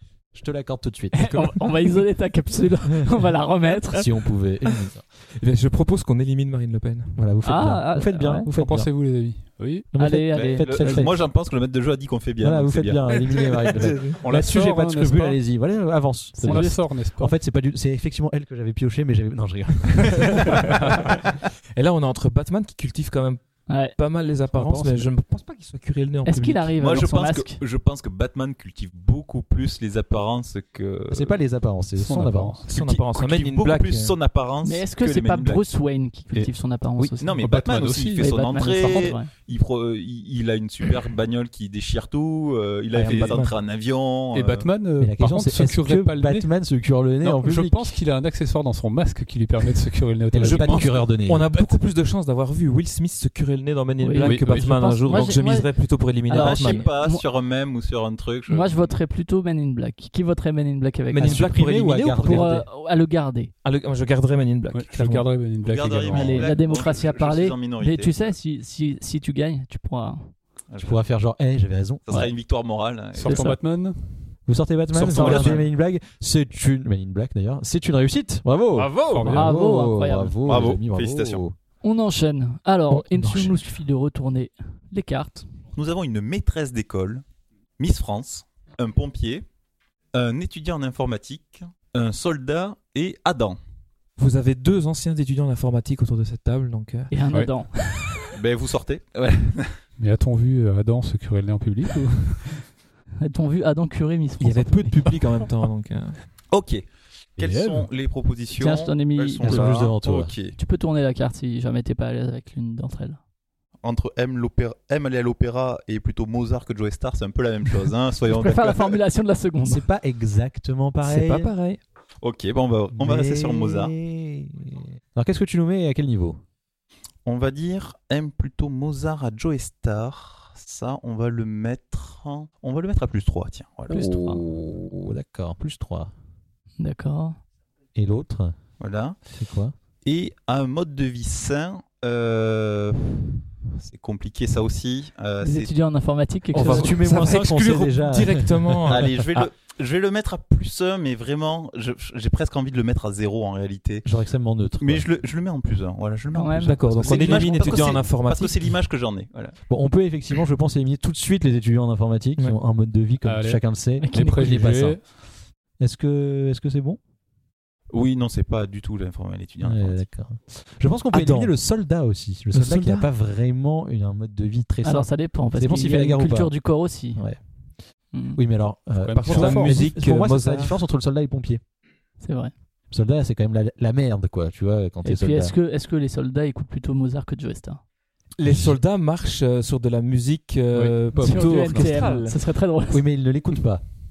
je te l'accorde tout de suite. on, on va isoler ta capsule, on va la remettre. si on pouvait. Eh bien, je propose qu'on élimine Marine Le Pen. Voilà, vous faites Ah, bien. ah, vous faites bien. ouais. Vous Qu'en faites bien. pensez-vous, les amis Oui. Non, mais Allez, faites- allez. faites- Le- faites- faites. Euh, Moi, j'en pense que le maître de jeu a dit qu'on fait bien. Voilà, donc vous c'est faites bien. bien. Éliminez Marie Le Pen. On la Là-dessus, sort, j'ai pas hein, de n'est-ce scrupule. pas Allez-y. Voilà, avance. On la Déjà- sort, n'est-ce pas En fait, c'est pas du. C'est effectivement elle que j'avais pioché, mais j'avais. Non, je rigole. Et là, on est entre Batman qui cultive quand même Ouais. pas mal les apparences, pense, mais mais- je ne pense pas qu'il soit curé le nez en Est-ce public. qu'il arrive Moi, à je avoir son pense, masque que, je pense que Batman cultive beaucoup plus les apparences que. Ah, C'est pas les apparences, c'est son, Son apparence. Son qui- apparence, un cultive Men in beaucoup Black. plus son apparence. Mais est-ce que les c'est Men pas in Black. Bruce Wayne qui cultive son apparence Oui, aussi non, mais Oh, Batman, Batman aussi, aussi, il fait Oui, son Batman, entrée. par contre, ouais. il, pro- il, il a une super bagnole qui déchire tout. euh, il a I am fait des Batman. entrées en avion. Et euh, Batman, euh, Mais la par question, contre, c'est se est-ce curerait que pas le nez. Batman se cure le nez Non, en je public pense qu'il a un accessoire dans son masque qui lui permet de se curer le nez au Il téléphone. a pas pense- de cureur de nez. On a beaucoup plus de chances d'avoir vu Will Smith se curer le nez dans Men in Oui, Black oui, que oui, Batman je pense- un jour, moi, donc j'ai- je moi- miserais plutôt pour éliminer Alors, Ah, je sais Batman. pas, Moi- sur un mème ou sur un truc. je- Moi, je voterais plutôt Men in Black. Qui voterait Men in Black avec Men un in Black pour supprimer ou à éliminer ou pour garder pour garder euh, à le garder. Ah, le- Je garderai Men in Black. Ouais, je clairement. garderai Ben in Vous Black garderez également. Men in Allez, Black, la donc démocratie je- a je parlé, suis en minorité. Mais tu sais, si, si, si tu gagnes, tu pourras. Tu pourras faire genre, eh, j'avais raison. Ça serait une victoire morale. hein. Sortons C'est ça. Batman. Vous sortez Batman, Sortons vous regardez Batman. Men in Black. C'est une Men in Black d'ailleurs. C'est une réussite. Bravo. Bravo Bravo, incroyable. Bravo, Bravo, les amis, bravo. félicitations. On enchaîne. Alors, Bon, il on me sou- enchaîne. nous suffit de retourner les cartes. Nous avons une maîtresse d'école, Miss France, un pompier, un étudiant en informatique, un soldat et Adam. Vous avez deux anciens étudiants d'informatique autour de cette table, donc. euh, Et un Ouais. Adam. Ben vous sortez. Mais a-t-on vu euh, Adam se curer le nez en public ou- A-t-on vu Adam curer Miss Il y France avait en peu de public public en même temps, donc. euh, Ok. Quelles Élève. sont les propositions Tiens, je t'en ai mis Elles sont deux là. plus devant toi. Ok. Tu peux tourner la carte si jamais t'es pas à l'aise avec l'une d'entre elles. Entre aime, l'opéra, aime aller à l'opéra et plutôt Mozart que Joe Star, c'est un peu la même chose. Hein, Je soyons préfère la d'accord. formulation de la seconde. C'est pas exactement pareil. C'est pas pareil. Ok, bon, on va, on va rester sur Mozart. Alors qu'est-ce que tu nous mets et à quel niveau On va dire aime plutôt Mozart à Joe Star. Ça, on va le mettre. On va le mettre à plus 3, tiens. Voilà. Plus trois. Oh, d'accord, plus 3. D'accord. Et l'autre, Oh, Voilà. c'est quoi Et à un mode de vie sain. euh, C'est compliqué ça aussi. Euh, Des c'est- étudiants en informatique, quelque On va chose. Ah Si tu mets ça moins va cinq, on exclure sait déjà. directement. euh, Allez, je vais, le, je vais le mettre à plus 1, mais vraiment, je- j'ai presque envie de le mettre à 0 en réalité. Genre extrêmement neutre. Mais quoi. je le, je le mets en plus 1. Voilà, je le mets en Quand même. plus un. D'accord, donc Parce que on c'est l'image- élimine parce que étudiants en c'est- Parce que informatique. c'est l'image que j'en ai. Voilà. Bon, on peut effectivement, je pense, éliminer tout de suite les étudiants en informatique qui Ouais. ont un mode de vie comme Allez. chacun le sait. Avec Je Les n'écoute les passants. préjugés. Est-ce que est-ce que c'est bon Oui, non, c'est pas du tout l'information l'étudiant. Ouais, informatique. D'accord. Je pense qu'on peut Attends. éliminer le soldat aussi. Le soldat, qui n'a soldat. pas vraiment une- un mode de vie très simple. Alors ça dépend. Parce dépend qu'il s'il y a fait la une guerre ou culture pas. du corps aussi. Ouais. Mm, Oui, mais alors, euh, même par qu'il contre, soit la fort. musique, Pour pour moi, moi, c'est c'est la ça. différence entre le soldat et le pompier. C'est vrai. Le soldat, c'est quand même la, la merde, quoi, tu vois, quand Et t'es puis soldat. est-ce que, est que les soldats écoutent plutôt Mozart que Joe Star Les soldats marchent euh, sur de la musique euh, Oui. Sur plutôt du orchestrale. NTM, Ça serait très drôle. Oui, mais ils ne l'écoutent pas.